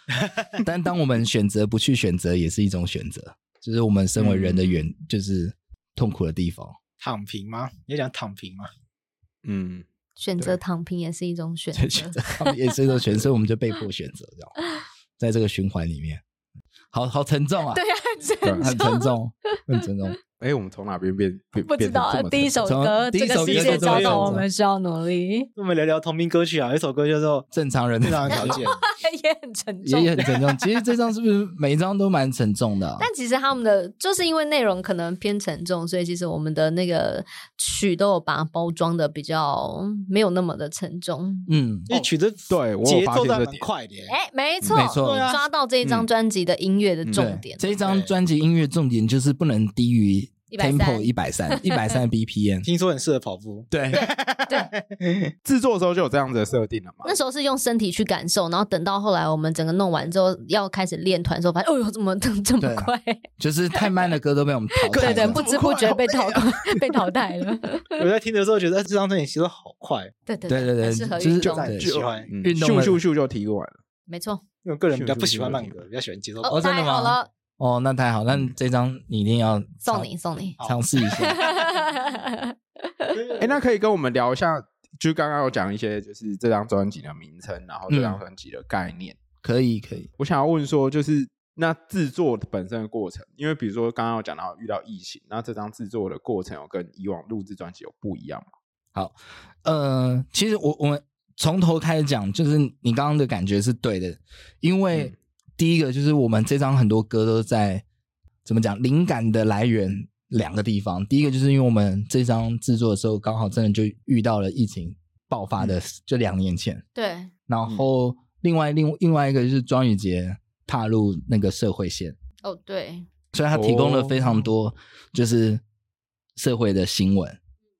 但当我们选择不去选择，也是一种选择，就是我们身为人的原，就是痛苦的地 方。躺平吗？你要讲躺平吗？嗯，选择躺平也是一种选所以择选。择他们也是一种选择，所以我们就被迫选择这样， 在这个循环里面，好好沉重啊，对啊，对真啊很沉重，很沉 重。哎、我们从哪边变变不知变成道这啊么。第一首从歌，第一这个首世歌界就教是导这我样们需要努力， 那我们聊聊同名歌曲啊，有一首歌叫做《正常人正常的条件》，也很沉重也。很沉重。其实这张是不是每一张都蛮沉重的啊、但其实他们的就是因为内容可能偏沉重，所以其实我们的那个曲都有把它包装的比较没有那么的沉重。嗯，因为哎曲子对我有节发奏现都还这蛮点快的耶。哎，没错，没错对啊抓到这一张嗯专辑的音乐的重对点。这一张专辑音乐重点就是不能低于130 tempo 一 百三一百三 BPM。听说很适合跑步， 对，制作的时候就有这样子的设定了嘛？那时候是用身体去感受，然后等到后来我们整个弄完之后，要开始练团的时候，发现，哦呦，怎么这么对啊 快？就是太慢的歌都被我们淘汰对了。 对，不知不觉被淘汰， 被淘汰了。我在听的时候觉得哎这张专辑节奏好快， 哦对对对对对很适合就是运就动，在喜欢。嗯运动的咻咻咻就提完了。没错。因为我个人比较不喜欢是慢是是歌，比较喜欢节奏。哦真的太吗好了，哦，那太好，那这张你一定要嗯送你送你。尝尝试一下。哎、那可以跟我们聊一下，就刚刚有讲一些，就是这张专辑的名称，然后这张嗯专辑的概念。可以可以，我想要问说，就是那制作本身的过程，因为比如说刚刚有讲到遇到疫情，那这张制作的过程有跟以往录制专辑有不一样吗？呃，其实我我们从头开始讲，就是你刚刚的感觉是对的，因为第一个就是我们这张很多歌都在怎么讲灵感的来源两个地方，第一个就是因为我们这张制作的时候刚好真的就遇到了疫情爆发的，就两年前， 对，然后另外另另外一个就是庄宇杰踏入那个社会线，哦对，所以他提供了非常多就是社会的新闻，